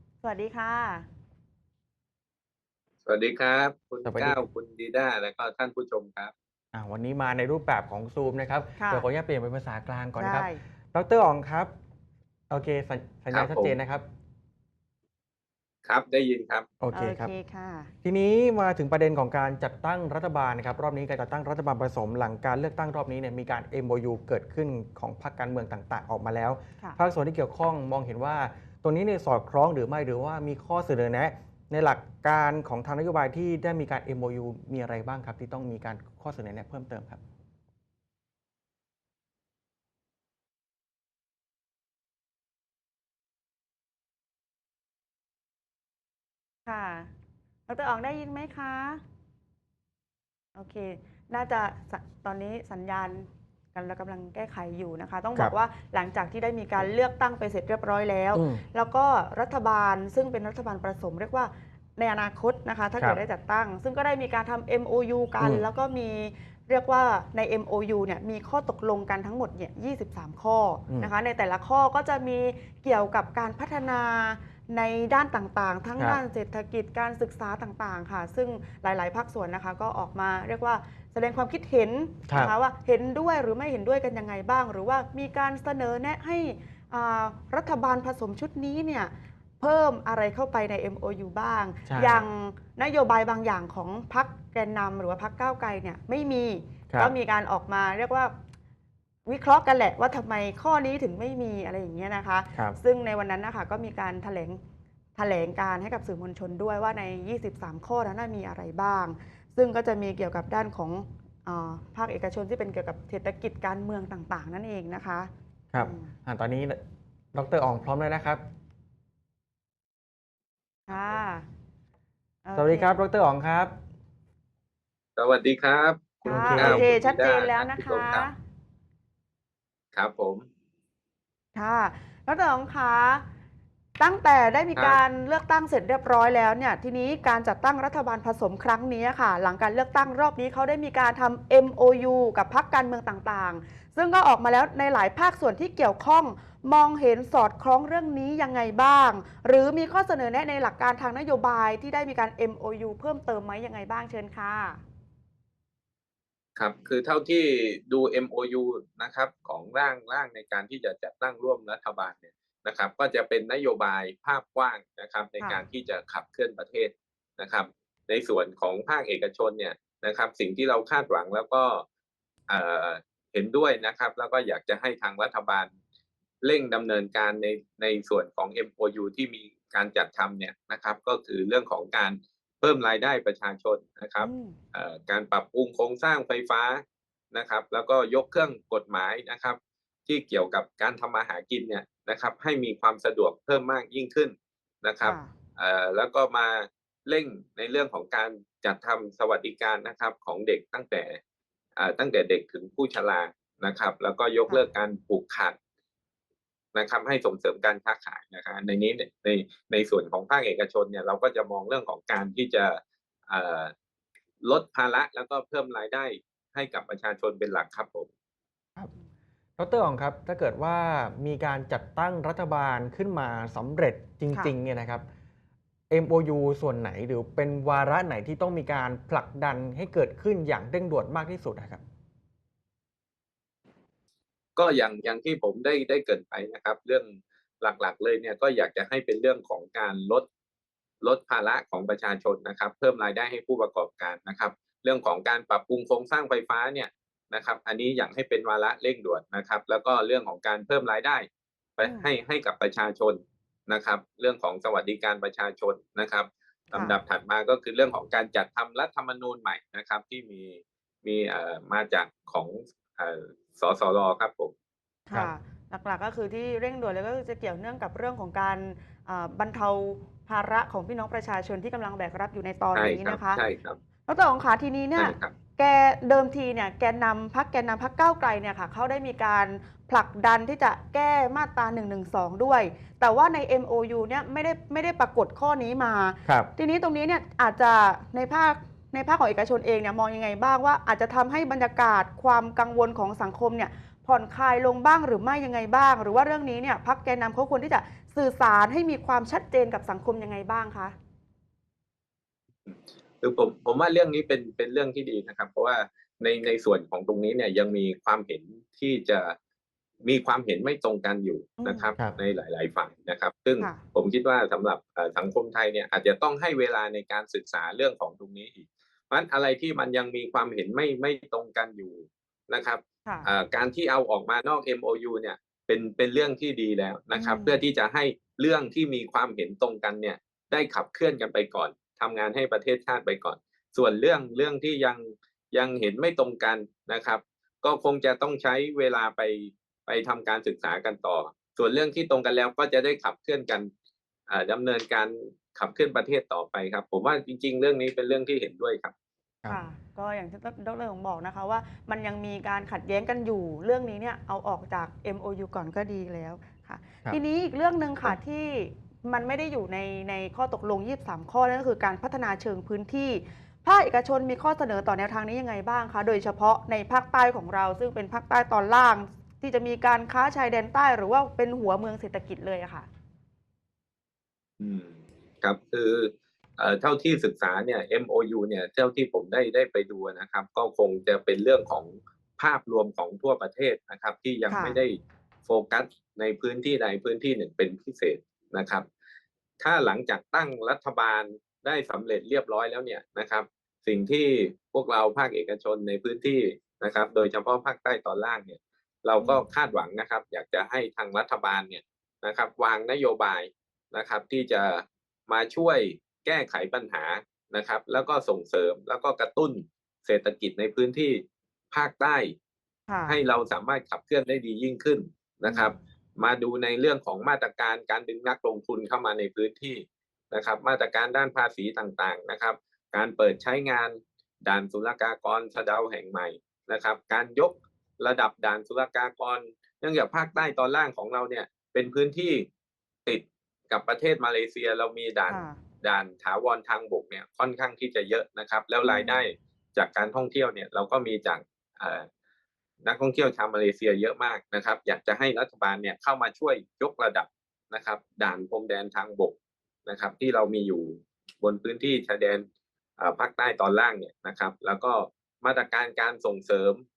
สวัสดีค่ะ สวัสดีครับ คุณสวัสดีก้าวคุณดีด้าและก็ท่านผู้ชมครับ อ่าวันนี้มาในรูปแบบของซูมนะครับค่ะ เดี๋ยวขออนุญาตเปลี่ยนเป็นภาษากลางก่อนนะครับ ได้ ดรอ๋องครับ โอเคสัญสัญญาณครับชัดเจนผมนะครับ ครับได้ยินครับ โอเคครับค่ะ ทีนี้มาถึงประเด็นของการจัดตั้งรัฐบาลนะครับ รอบนี้การจัดตั้งรัฐบาลผสมหลังการเลือกตั้งรอบนี้เนี่ยมีการ MOU เกิดขึ้นของพรรคการเมืองต่างๆ ออกมาแล้ว ค่ะ ภาคส่วนที่เกี่ยวข้องมองเห็นว่า ตรงนี้เนี่ยสอดคล้องหรือไม่หรือว่ามีข้อเสนอแนะ ในหลักการของทางนโยบายที่ได้มีการ MOU มีอะไรบ้างครับ ที่ต้องมีการข้อเสนอแนะเพิ่มเติมครับ ค่ะดรอองได้ยินไหมคะ โอเค น่าจะสตอนนี้สัญญาณ กันเรากำลังแก้ไขอยู่นะคะ ต้องบครัอบกว่าหลังจากที่ได้มีการเลือกตั้งไปเสร็จเรียบร้อยแล้ว อืมแล้วก็รัฐบาลซึ่งเป็นรัฐบาลผสมเรียกว่าในอนาคตนะคะ ถ้าครัเกิบดได้จัดตั้ง ซึ่งก็ได้มีการทำ MOU กัน อืม แล้วก็มีเรียกว่าใน MOU เนี่ยมีข้อตกลงกันทั้งหมดเนี่ย23 ข้ออมนะคะ ในแต่ละข้อก็จะมีเกี่ยวกับการพัฒนาในด้านต่างๆ ทั้งครับ ด้านเศรษฐกิจการศึกษาต่างๆ ค่ะ ซึ่งหลาย ๆ ภาคส่วนนะคะก็ออกมาเรียกว่า แสดงความคิดเห็นครับนะคะว่าเห็นด้วยหรือไม่เห็นด้วยกันยังไงบ้าง หรือว่ามีการเสนอแนะให้อ่ารัฐบาลผสมชุดนี้เนี่ยเพิ่มอะไรเข้าไปใน MOU บ้างใช่อย่างนโยบายบางอย่างของพรรคแกนนำหรือว่าพรรคก้าวไกลเนี่ยไม่มีครับก็มีการออกมาเรียกว่าวิเคราะห์กันแหละว่าทำไมข้อนี้ถึงไม่มีอะไรอย่างเงี้ยนะคะครับซึ่งในวันนั้นนะคะก็มีการแถลงแถลงการให้กับสื่อมวลชนด้วยว่าใน 23 ข้อนั้นนะมีอะไรบ้าง ซึ่งก็จะมีเกี่ยวกับด้านของอาภาคเอกชนที่เป็นเกี่ยวกับเศรษฐกิจการเมืองต่าง ๆ นั่นเองนะคะ ครับอืมอ่าตอนนี้ดรอ๋องพร้อมแล้วนะครับค่ะโอเสวัสดีครับ ดรอ๋องครับ สวัสดีครับค่ะโอเคโอเคคุณชัดเจนธิาแล้วนะท่าผู้ชคะมรับครับผม ค่ะดรอ๋องคะ ตั้งแต่ได้มีครับการเลือกตั้งเสร็จเรียบร้อยแล้วเนี่ยทีนี้การจัดตั้งรัฐบาลผสมครั้งนี้ค่ะ หลังการเลือกตั้งรอบนี้เขาได้มีการทำ MOU กับพรรคการเมืองต่างๆ ซึ่งก็ออกมาแล้วในหลายภาคส่วนที่เกี่ยวข้องมองเห็นสอดคล้องเรื่องนี้ยังไงบ้าง หรือมีข้อเสนอแนะในหลักการทางนโยบายที่ได้มีการ MOU เพิ่มเติมไหมยังไงบ้างเชิญค่ะครับคือเท่าที่ดู MOU นะครับของร่างร่างในการที่จะจัดตั้งร่วมรัฐบาลเนี่ย นะครับ ก็จะเป็นนโยบายภาพกว้างนะครับ ในค่ะการที่จะขับเคลื่อนประเทศนะครับ ในส่วนของภาคเอกชนเนี่ยนะครับ สิ่งที่เราคาดหวังแล้วก็เอ่อเห็นด้วยนะครับ แล้วก็อยากจะให้ทางรัฐบาลเร่งดำเนินการในในส่วนของ MOU ที่มีการจัดทำเนี่ยนะครับ ก็คือเรื่องของการเพิ่มรายได้ประชาชนนะครับอืมเอ่อการปรับปรุงโครงสร้างไฟฟ้านะครับ แล้วก็ยกเครื่องกฎหมายนะครับ ที่เกี่ยวกับการทำมาหากินเนี่ยนะครับ ให้มีความสะดวกเพิ่มมากยิ่งขึ้นนะครับค่ะเอ่อแล้วก็มาเร่งในเรื่องของการจัดทำสวัสดิการนะครับของเด็กตั้งแต่เอ่อตั้งแต่เด็กถึงผู้ชรานะครับ แล้วก็ยกเลิกการปลูกขาดนะครับให้ส่งเสริมการค้าขายนะครับในนี้เนี่ยในในส่วนของภาคเอกชนเนี่ยเราก็จะมองเรื่องของการที่จะเอ่อลดภาระแล้วก็เพิ่มรายได้ให้กับประชาชนเป็นหลักครับผม ดรอ๋องครับ ถ้าเกิดว่ามีการจัดตั้งรัฐบาลขึ้นมาสำเร็จจริงๆเนี่ยนะครับ MOU ส่วนไหนหรือเป็นวาระไหนที่ต้องมีการผลักดันให้เกิดขึ้นอย่างเร่งด่วนมากที่สุดนะครับ ก็อย่างอย่างที่ผมได้ได้เกรินไปนะครับ เรื่องหลักๆ เลยเนี่ยก็อยากจะให้เป็นเรื่องของการลดลดภาระของประชาชนนะครับ เพิ่มรายได้ให้ผู้ประกอบการนะครับ เรื่องของการปรับปรุงโครงสร้างไฟฟ้าเนี่ย นะครับ อันนี้อยากให้เป็นวาระเร่งด่วนนะครับ แล้วก็เรื่องของการเพิ่มรายได้ ไปอืมให้ให้กับประชาชนนะครับ เรื่องของสวัสดิการประชาชนนะครับค่ะลำดับถัดมาก็คือเรื่องของการจัดทำรัฐธรรมนูญใหม่นะครับ ที่มีมีเอ่อมาจากของเอ่อสสรครับผมครับค่ะหลักๆก็คือที่เร่งด่วนเลยก็คือจะเกี่ยวเนื่องกับเรื่องของการอ่าบรรเทาภาระของพี่น้องประชาชนที่กำลังแบกรับอยู่ในตอนใช่นี้ครับนะคะใช่ครับดรอ๋องขาทีนี้เนี่ยใช่ครับ แกเดิมทีเนี่ยแกนนำพักแกนนำพักก้าวไกลเนี่ยค่ะเขาได้มีการผลักดันที่จะแก้มาตรา1นึด้วย แต่ว่าใน MOU เนี่ยไม่ได้ไม่ได้ปรากฏข้อนี้มาครับทีนี้ตรงนี้เนี่ยอาจจะในภาคในภาคของเอกชนเองเนี่ยมองยังไงบ้างว่าอาจจะทำให้บรรยากาศความกังวลของสังคมเนี่ยผ่อนคลายลงบ้างหรือไม่ยังไงบ้าง หรือว่าเรื่องนี้เนี่ยพักแกนนำเขาควรที่จะสื่อสารให้มีความชัดเจนกับสังคมยังไงบ้างคะ คือผมผมว่าเรื่องนี้เป็นเป็นเรื่องที่ดีนะครับ เพราะว่าในในส่วนของตรงนี้เนี่ยยังมีความเห็นที่จะมีความเห็นไม่ตรงกันอยู่นะครับ ครับ ในหลาย ๆ ฝ่ายนะครับ ซึ่งค่ะ ผมคิดว่าสำหรับเอ่อสังคมไทยเนี่ยอาจจะต้องให้เวลาในการศึกษาเรื่องของตรงนี้อีกเพราะฉะนั้นอะไรที่มันยังมีความเห็นไม่ไม่ตรงกันอยู่นะครับ ค่ะเอ่อการที่เอาออกมานอก MOU เนี่ยเป็นเป็นเรื่องที่ดีแล้วนะครับ อืม เพื่อที่จะให้เรื่องที่มีความเห็นตรงกันเนี่ยได้ขับเคลื่อนกันไปก่อน ทำงานให้ประเทศชาติไปก่อน ส่วนเรื่องเรื่องที่ยังยังเห็นไม่ตรงกันนะครับ ก็คงจะต้องใช้เวลาไปไปทำการศึกษากันต่อ ส่วนเรื่องที่ตรงกันแล้วก็จะได้ขับเคลื่อนกันอ่าดำเนินการขับเคลื่อนประเทศต่อไปครับ ผมว่าจริง ๆ เรื่องนี้เป็นเรื่องที่เห็นด้วยครับครับค่ะก็อย่างที่ดรผมบอกนะคะว่ามันยังมีการขัดแย้งกันอยู่ เรื่องนี้เนี่ยเอาออกจาก MOU ก่อนก็ดีแล้วค่ะครับทีนี้อีกเรื่องหนึ่งค่ะที่ มันไม่ได้อยู่ในในข้อตกลง 23 ข้อนั่นก็คือการพัฒนาเชิงพื้นที่ ภาคเอกชนมีข้อเสนอต่อแนวทางนี้ยังไงบ้างคะ โดยเฉพาะในภาคใต้ของเราซึ่งเป็นภาคใต้ตอนล่าง ที่จะมีการค้าชายแดนใต้ หรือว่าเป็นหัวเมืองเศรษฐกิจเลยอะค่ะ อืมครับคือเอ่อเท่าที่ศึกษาเนี่ย MOU เนี่ยเท่าที่ผมได้ได้ไปดูนะครับ ก็คงจะเป็นเรื่องของภาพรวมของทั่วประเทศนะครับ ที่ยังค่ะไม่ได้โฟกัสในพื้นที่ใดพื้นที่หนึ่งเป็นพิเศษ นะครับ ถ้าหลังจากตั้งรัฐบาลได้สำเร็จเรียบร้อยแล้วเนี่ยนะครับ สิ่งที่พวกเราภาคเอกชนในพื้นที่นะครับ โดยเฉพาะภาคใต้ตอนล่างเนี่ย เราก็คาดหวังนะครับ อยากจะให้ทางรัฐบาลเนี่ยนะครับ วางนโยบายนะครับ ที่จะมาช่วยแก้ไขปัญหานะครับ แล้วก็ส่งเสริมแล้วก็กระตุ้นเศรษฐกิจในพื้นที่ภาคใต้ค่ะให้เราสามารถขับเคลื่อนได้ดียิ่งขึ้นนะครับ มาดูในเรื่องของมาตรการการดึงนักลงทุนเข้ามาในพื้นที่นะครับ มาตรการด้านภาษีต่างๆนะครับ การเปิดใช้งานด่านศุลกากรสะเดาแห่งใหม่นะครับ การยกระดับด่านศุลกากร เนื่องจากภาคใต้ตอนล่างของเราเนี่ยเป็นพื้นที่ติดกับประเทศมาเลเซียเรามีด่านค่ะด่านถาวรทางบกเนี่ยค่อนข้างที่จะเยอะนะครับ แล้วรายได้จากการท่องเที่ยวเนี่ยเราก็มีจากเอ่อ นักท่องเที่ยวชาวมาเลเซียเยอะมากนะครับ อยากจะให้รัฐบาลเนี่ยเข้ามาช่วยยกระดับนะครับ ด่านพรมแดนทางบกนะครับ ที่เรามีอยู่บนพื้นที่ชายแดนอ่อภาคใต้ตอนล่างเนี่ยนะครับ แล้วก็มาตรการการส่งเสริม